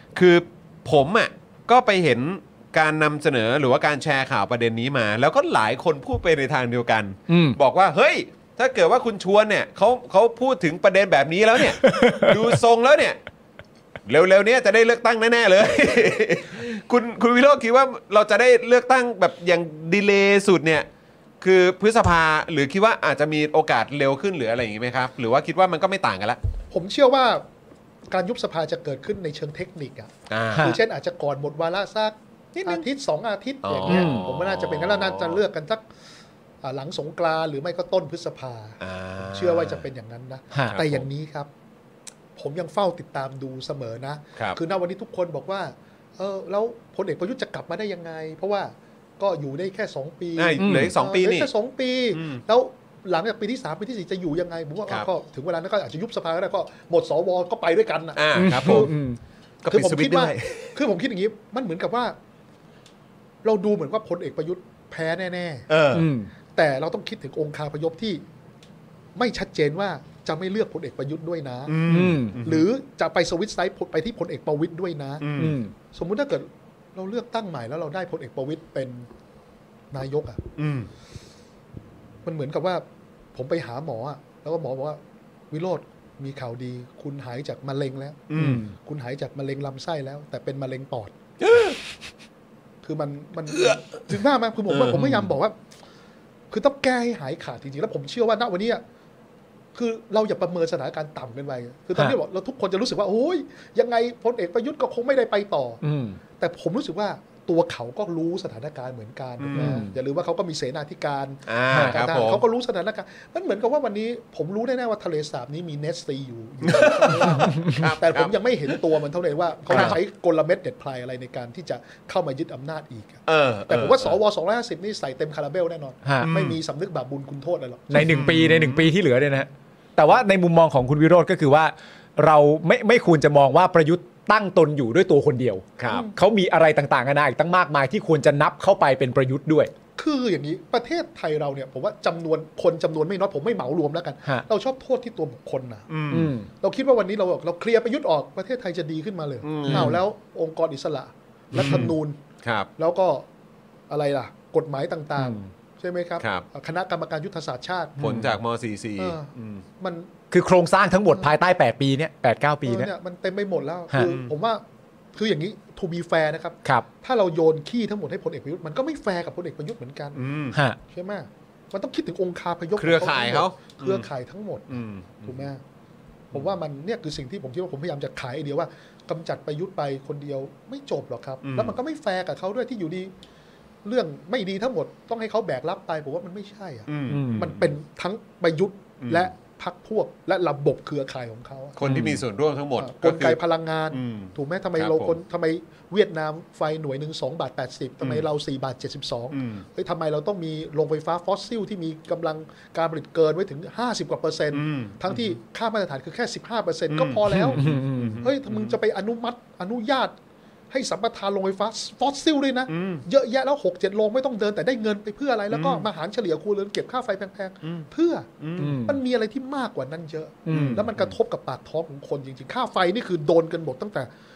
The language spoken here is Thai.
คือผมอ่ะก็ไปเห็นการนำเสนอหรือว่าการแชร์ข่าวประเด็นนี้มา แล้วก็หลายคนพูดไปในทางเดียวกัน อืม บอกว่าเฮ้ย ถ้าเกิดว่าคุณชวนเนี่ยเขาเขาพูดถึงประเด็นแบบนี้แล้วเนี่ย ดูทรงแล้วเนี่ย เร็วๆเนี้จะได้เลือกตั้งแน่ๆเลย คุณคุณวิโรจน์คิดว่าเราจะได้เลือกตั้งแบบอย่างดีเลย์สุดเนี่ย คือพฤษภาหรือคิดว่าอาจจะมีโอกาสเร็วขึ้นหรืออะไรอย่างงี้ไหมครับ หรือว่าคิดว่ามันก็ไม่ต่างกันละ ผมเชื่อว่าการยุบสภาจะเกิดขึ้นในเชิงเทคนิคอะ อ่า ฮะ คือเช่นอาจจะก่อนหมดวาระสัก นิดนึง อาทิตย์สองอาทิตย์ อ๋ออ อย่างเงี้ย อืม ผมว่าน่าจะเป็นงั้นแล้วน่าจะเลือกกันสักอ่าหลังสงกรานต์หรือไม่ก็ต้นพฤษภา อ่า เชื่อว่าจะเป็นอย่างนั้นนะ ฮะ แต่อย่างนี้ครับ ผมยังเฝ้าติดตามดูเสมอนะ ครับ คือณวันนี้ทุกคนบอกว่า เออแล้วพลเอกประยุทธ์จะกลับมาได้ยังไง เพราะว่าก็อยู่ได้แค่ 2 ปี อ่าเหลืออีกสองปี เเหลื นี่ แค่สองปี อืม แล้วหลังจากปีที่ 3 ปีที่ 4 จะอยู่ยังไง ผมว่า ครับ ก็ถึงเวลานั้นก็อาจจะยุบสภาก็ได้ก็หมดสวก็ไปด้วยกันนะ อ่าครับผม อืม ก็ปิดคือผม สวิต คิด ช์ด้ ว่า วย คือผมคิดอย่างนี้ มันเหมือนกับว่า เราดูเหมือนว่าพลเอกประยุทธ์แพ้แน่ เออ อืม ๆ แต่เราต้องคิดถึงองคาพยพที่ ไม่ชัดเจนว่าจะไม่เลือกพลเอกประยุทธ์ด้วยนะ อื อื ม ม หรือจะไปสวิตช์ไซด์ไปที่พลเอกประวิตยด้วยนะ อืม อืม สมมุติถ้าเกิดเราเลือกตั้งใหม่แล้วเราได้พลเอกประวิตยเป็นนายกอ่ะ อืม มันเหมือนกับว่าผมไปหาหมออะแล้วก็หมอบอกว่าวิโรธมีข่าวดี คุณหายจากมะเร็งแล้ว อืม คุณหายจากมะเร็งลำไส้แล้ว แต่เป็นมะเร็งปอด คือมันมันถึงหน้ามาคือผมว่า เออ ผมพยายามบอกว่า คือต้องแก้ให้หายขาดจริงๆแล้วผมเชื่อว่าณวันนี้อะคือเราอย่าประเมินสถานการณ์ต่ำเกันไปคือตอนนี้ ฮะ บอกเราทุกคนจะรู้สึกว่าโอ้ยยังไงพลเอกประยุทธ์ก็คงไม่ได้ไปต่อ อืม แต่ผมรู้สึกว่าตัวเขาก็รู้สถานการณ์เหมือนกันถูกไหม อืม อย่าลืมว่าเขาก็มีเสนาธิการ อ่า ท ค หา รับ รท ผ หาร ม เขาก็รู้สถานการณ์มันเหมือนกับว่าวันนี้ผมรู้แน่ๆว่าทะเลสาบนี้มีเนสซี อยู่อยู่ ครับ แต่ ค ผ รับ มยังไม่เห็นตัวมันเท่าไหร่ว่าเขา ครับ ใช้กลเม็ดเด็ดพลายอะไรในการที่จะเข้ามายึดอำนาจอีกอะ เออ แต่ผมว่าส เออ ว250 นี่ใส่เต็มคาราเบลแน่นอน ฮะ ไม่มีสำนึกบาปบุญคุณโทษอะไรหรอก ในหนึ่งปีในหนึ่งปีที่เหลือเนี่ยนะฮะแต่ว่าในมุมมองของคุณวิโรธก็คือว่า เราไม่ไม่ควรจะมองว่าประยุทธ์ตั้งตนอยู่ด้วยตัวคนเดียว ครับ เขามีอะไรต่างๆกันานาอีกตั้งมากมายที่ควรจะนับเข้าไปเป็นประยุทธ์ด้วย คืออย่างนี้ประเทศไทยเราเนี่ยผมว่าจำนวนคนจำนวนไม่น้อยผมไม่เหมารวมแล้วกัน ฮะ เราชอบโทษที่ตัวบุคคลนะ อืม อืม เราคิดว่าวันนี้เราเราเคลียร์ประยุทธ์ออกประเทศไทยจะดีขึ้นมาเลย อืม อ้าวแล้วองค์กรอิสระรัฐธรรมนูญ ครับ แล้วก็อะไรล่ะ กฎหมายต่าง อืม ๆ ใช่ไหมครับ ครับ คณะกรรมการยุทธศาสตร์ชาติ ผลจากม .44 เอออื ม มัน คือโครงสร้างทั้งหมดภายใต้ 8 ปีเนี่ยแปดเก้าปี เออ เนี่ย เนี่ยมันเต็มไปหมดแล้ว ฮะ คือผมว่าคืออย่างนี้ to be fair นะครับ ครับ ถ้าเราโยนขี้ทั้งหมดให้พลเอกประยุทธ์มันก็ไม่แฟร์กับพลเอกประยุทธ์เหมือนกัน อืม ฮะ ใช่ไหมมันต้องคิดถึงองคาพยพ เครือข่ายเขา เครือ ม ข่ายทั้งหมด อืม ถูกไหมผมว่ามันเนี่ยคือสิ่งที่ผมคิดว่าผมพยายามจะขายไอเดียว่ากำจัดประยุทธ์ไปคนเดียวไม่จบหรอกครับ อืม แล้วมันก็ไม่แฟร์กับเขาด้วยที่อยู่ดี เรื่องไม่ดีทั้งหมดต้องให้เขาแบกรับไปผมว่ามันไม่ใช่อะ อืม อืม มันเป็นทั้งประยุทธ์ อืม และพรรคพวกและระบบเครือข่ายของเขาอะ คนที่มีส่วนร่วมทั้งหมด อ่ะก ก็ ล คือ ไกพลังงาน อืม ถูกไหมทำไม ครับ เรา ผม คนทำไมเวียดนามไฟหน่วยหนึ่งสองบาทแปดสิบทำไม อืม เราสี่บาทเจ็ดสิบสอง อืม เฮ้ยทำไมเราต้องมีโรงไฟฟ้าฟอสซิลที่มีกำลังการผลิตเกินไว้ถึง 50 กว่าเปอร์เซ็นต์ อืม ทั้งที่ค่ามาตรฐานคือแค่ 15เปอร์เซ็น อื ต์ ม ก็พอแล้ว อืมอืมอืม เฮ้ยถ้ามึงจะไปอนุมัติอนุญาต ให้สัมปทานโรงไฟฟ้าฟอสซิลด้วยนะ อืม เยอะแยะแล้ว 6 7 โรงไม่ต้องเดินแต่ได้เงินไปเพื่ออะไร แล้วก็ อืม มาหารเฉลี่ยครัวเรือนเก็บค่าไฟแพง อืม ๆ เพื่อ อืม อืม มันมีอะไรที่มากกว่านั้นเยอะ อืม แล้วมันกระทบกับปากท้องของคนจริงๆ ค่าไฟนี่คือโดนกันหมดตั้งแต่